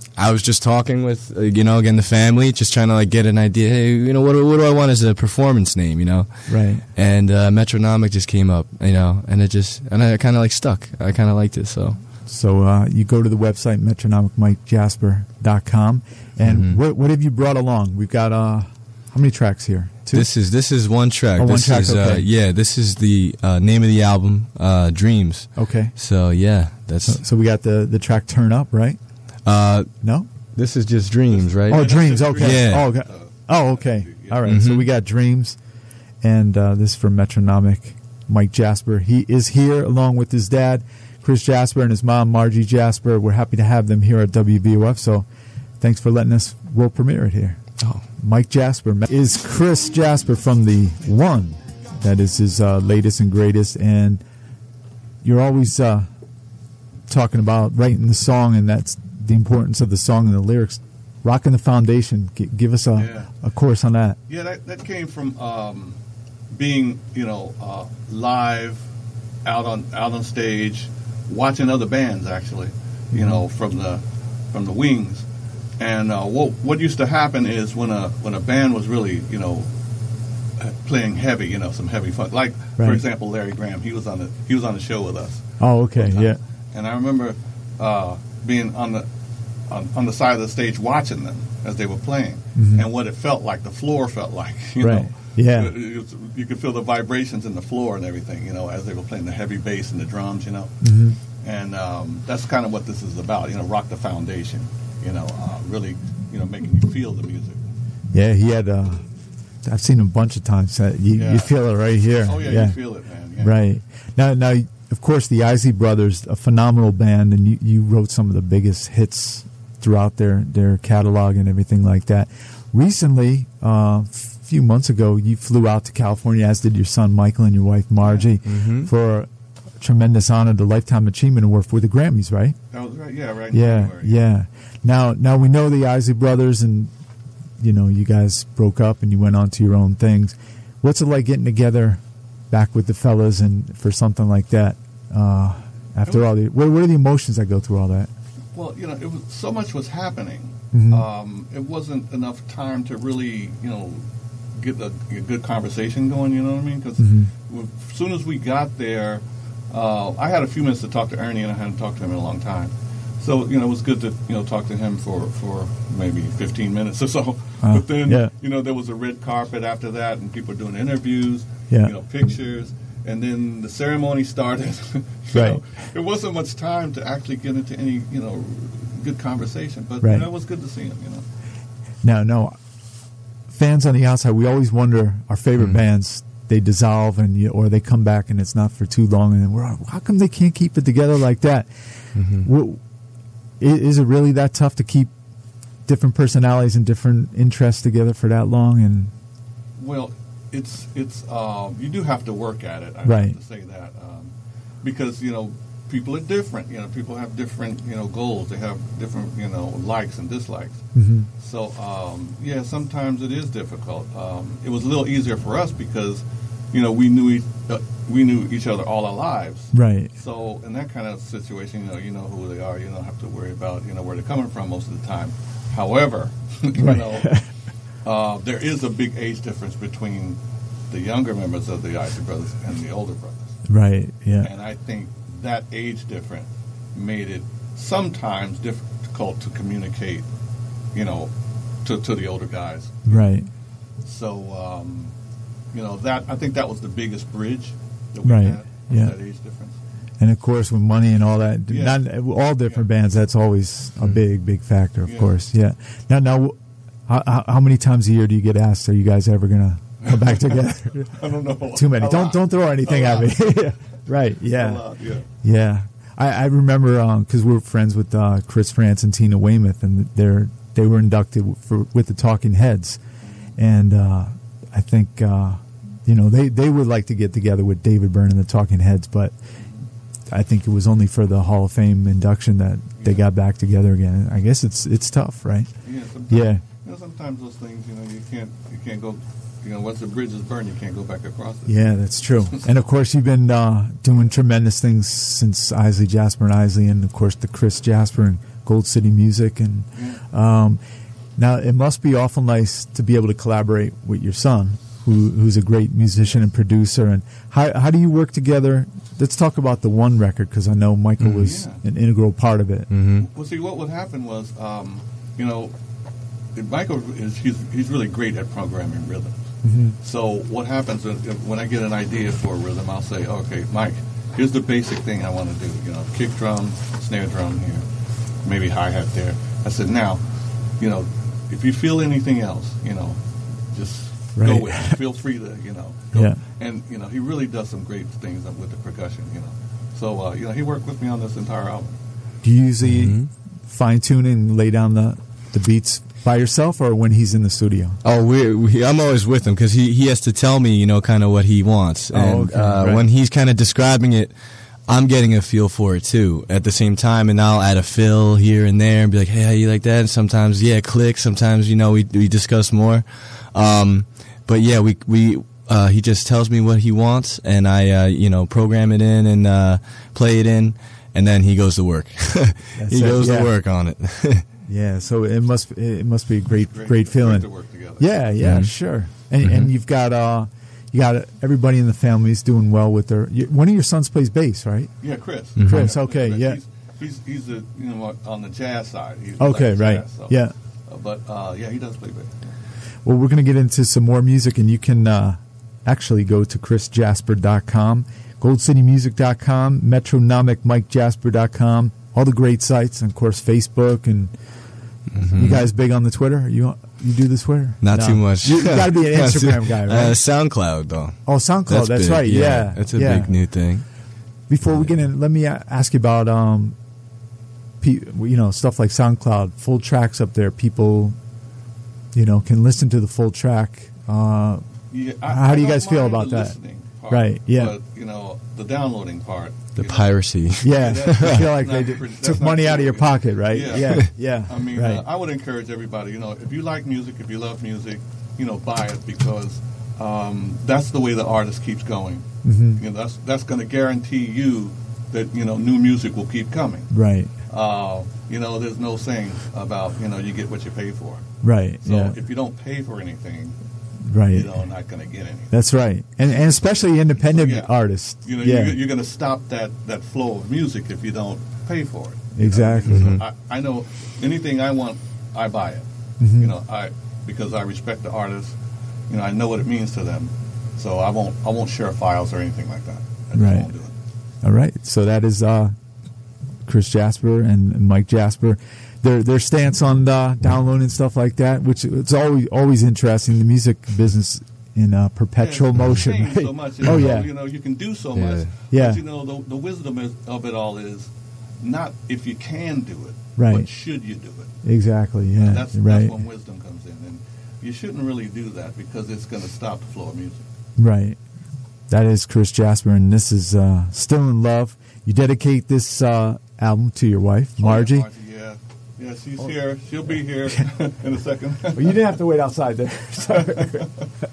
I was just talking with, uh, you know, again the family, just trying to like get an idea. Hey, you know, what, do- what do I want as a performance name? You know, Right. and uh, metronomic just came up. You know, and it just, and I kind of like stuck. I kind of liked it. So So uh, you go to the website metronomicmikejasper.com, and Mhm. what, what have you brought along? We've got uh, how many tracks here? Two. this is this is one track. Oh, one this track, is uh, okay. yeah. This is the uh, name of the album, uh, Dreams. okay. So yeah, that's so we got the the track "Turn Up," right? uh, No. this is just Dreams, right? Oh, that's dreams. Okay. Yeah. Oh, okay. Oh, okay. All right. So Mhm. we got dreams, and uh, this is from Metronomic. Mike Jasper. He is here along with his dad, Chris Jasper, and his mom, Margie Jasper. We're happy to have them here at WVOF. So, thanks for letting us world premiere it here. Oh. Mike Jasper is Chris Jasper from the One. That is his uh, latest and greatest, and you're always uh, talking about writing the song, and that's the importance of the song and the lyrics. Rocking the foundation. G- give us a, Yeah. a course on that. Yeah, that, that came from um, being, you know, uh, live, out on out on stage, watching other bands actually, you know, from the from the wings. And uh, what what used to happen is when a when a band was really, you know, playing heavy, you know, some heavy funk. Like Right. for example, Larry Graham, he was on the he was on the show with us. Oh, okay. Yeah. And I remember uh, being on the on, on the side of the stage watching them as they were playing, Mhm. and what it felt like, the floor felt like. You Right. know, Yeah. It- it was- you could feel the vibrations in the floor and everything. You know, as they were playing the heavy bass and the drums. You know, hmm and um, that's kind of what this is about. You know, rock the foundation. You know, uh, really, you know, making you feel the music. Yeah, he had. Uh, I've seen him a bunch of times. Uh, you, Yeah. you feel it right here. Oh yeah, you feel it, man. Yeah. Right now, now, of course, the Isley Brothers, a phenomenal band, and you, you wrote some of the biggest hits throughout their, their catalog and everything like that. Recently, uh, a few months ago, you flew out to California, as did your son Michael and your wife Margie, Mm-hmm. for a tremendous honor, the Lifetime Achievement Award for the Grammys, right? That was right. Yeah, right. Yeah, January. yeah. Now, now we know the Isley Brothers, and you know you guys broke up and you went on to your own things. What's it like getting together back with the fellas and for something like that? Uh, after all the, what, what are the emotions that go through all that? Well, you know, it was so much was happening. Mhm. Um, it wasn't enough time to really, you know, get a, a good conversation going. You know what I mean? Because Mhm. as soon as we got there, uh, I had a few minutes to talk to Ernie, and I hadn't talked to him in a long time. So you know, it was good to you know talk to him for for maybe 15 minutes or so. Uh, but then yeah. you know there was a red carpet after that, and people doing interviews, Yeah. you know, pictures, and then the ceremony started. Right. know, it wasn't much time to actually get into any you know good conversation, but Right. you know, it was good to see him. You know, Now, no, fans on the outside, we always wonder our favorite Mhm. bands they dissolve and you, or they come back and it's not for too long, and then we're how come they can't keep it together like that? Mhm. Wha- Is it really that tough to keep different personalities and different interests together for that long? And well, it's it's um, you do have to work at it. I Right. have to say that um, because you know people are different. You know, people have different you know goals. They have different you know likes and dislikes. Mhm. So um, yeah, sometimes it is difficult. Um, it was a little easier for us because you know we knew each, uh, we knew each other all our lives. right, So in that kind of situation, you know, you know who they are. You don't have to worry about you know where they're coming from most of the time. However, you Right. know, uh, there is a big age difference between the younger members of the Isley Brothers and the older brothers, right, yeah, and I think that age difference made it sometimes difficult to communicate. You know, to to the older guys. right, So, um, you know, that I think that was the biggest bridge that we Right, had. yeah. That age difference. and of course with money and all that, Yeah. not all different bands. That's always a Mhm. big, big factor, of Yeah. course. Yeah. Now, now, how, how- many times a year do you get asked? Are you guys ever gonna come back together? I don't know. Too many. A Don't lot. don't throw anything at me. right. Yeah. yeah. Yeah. I, I remember because we're friends with uh, Chris Frantz and Tina Weymouth, and they're they were inducted for with the Talking Heads, and uh, I think uh, you know they they would like to get together with David Byrne and the Talking Heads, but I think it was only for the Hall of Fame induction that they got back together again. I guess it's it's tough, right? Yeah. Sometimes, Yeah. You know, sometimes those things, you know, you can't you can't go. You know, once the bridge is burned, you can't go back across it. Yeah, that's true. and of course, you've been uh, doing tremendous things since Isley Jasper and Isley, and of course the Chris Jasper and Gold City Music. And um, now it must be awful nice to be able to collaborate with your son, who, who's a great musician and producer. And how how do you work together? Let's talk about the one record because I know Michael Mhm. was Yeah. an integral part of it. Mhm. Well, see, what would happen was, um, you know, Michael is he's he's really great at programming rhythms. Hmm So what happens if- when I get an idea for a rhythm, I'll say, okay, Mike, here's the basic thing I want to do. You know, kick drum, snare drum here, maybe hi hat there. I said, now, you know, if you feel anything else, you know, just go with it. Feel free to, you know, go. Yeah. And you know, he really does some great things with the percussion. You know, so uh, you know, he worked with me on this entire album. Do you usually Mhm. fine tune and lay down the the beats by yourself, or when he's in the studio? Oh, we, we I'm always with him because he, he has to tell me, you know, kind of what he wants, Oh, and okay, uh, right. when he's kind of describing it, I'm getting a feel for it too at the same time, and I'll add a fill here and there and be like, hey, how you like that? And sometimes, yeah, click. Sometimes, you know, we we discuss more, um, but yeah, we we. Uh, he just tells me what he wants, and I, uh, you know, program it in and uh, play it in, and then he goes to work. he it, goes yeah. to work on it. Yeah, so it must it must be a great Great, great, feeling. to work together. Yeah, yeah, Mhm. sure. And and Mhm. you've got uh you got everybody in the family is doing well with their. One of your sons plays bass, right? Yeah, Chris. Mhm. Chris, okay, yeah. He's, he's he's the you know on the jazz side. He's Okay, right. jazz, so- Yeah. Uh, but uh, yeah, he does play bass. Well, we're going to get into some more music, and you can uh, actually go to chrisjasper.com, goldcitymusic.com, metronomicmikejasper.com, all the great sites, and of course Facebook. And you guys big on the Twitter? You you do the Twitter? Mm-hmm. Not No. too much. You, got to be an Instagram guy, right? Uh, SoundCloud though. oh, SoundCloud. That's, big, right. Yeah, that's a yeah. big new thing. Before we get in, let me ask you about um, you know, stuff like SoundCloud, full tracks up there. People, you know, can listen to the full track. Uh, Yeah, How do you guys feel about the that? part, Right, yeah. But you know, the downloading part. The piracy. yeah, I feel like not they did- took money out of your pocket, right? Yeah. yeah, yeah. I mean, right. uh, I would encourage everybody. You know, if you like music, if you love music, you know, buy it because um, that's the way the artist keeps going. Mhm. You know, that's that's going to guarantee you that you know new music will keep coming. right, Uh, you know, there's no saying about you know you get what you pay for. right, So yeah, if you don't pay for anything, right. you know, not going to get anything. That's right, and and especially independent Yeah. artists. You know, yeah, you're, you're going to stop that, that flow of music if you don't pay for it. Exactly. Know, Mhm. I, I know anything I want, I buy it. Mhm. You know, I because I respect the artist. You know, I know what it means to them, so I won't I won't share files or anything like that. I Right. won't do it. All right. So that is uh, Chris Jasper and, and Mike Jasper. Their their stance on uh, downloading stuff like that, which it's always always interesting. The music business in uh, perpetual Yeah, motion. right? So much, you oh know, yeah. You know, you can do so Yeah. much. Yeah. But you know, the, the wisdom is, of it all is not if you can do it, Right. but should you do it. Exactly. Yeah. And that's, right. that's when wisdom comes in. And you shouldn't really do that because it's going to stop the flow of music. Right. That is Chris Jasper, and this is uh, Still in Love. You dedicate this uh, album to your wife, Margie. Oh, yeah, yeah. Yeah, she's here. She'll be here in a second. Well, you didn't have to wait outside there.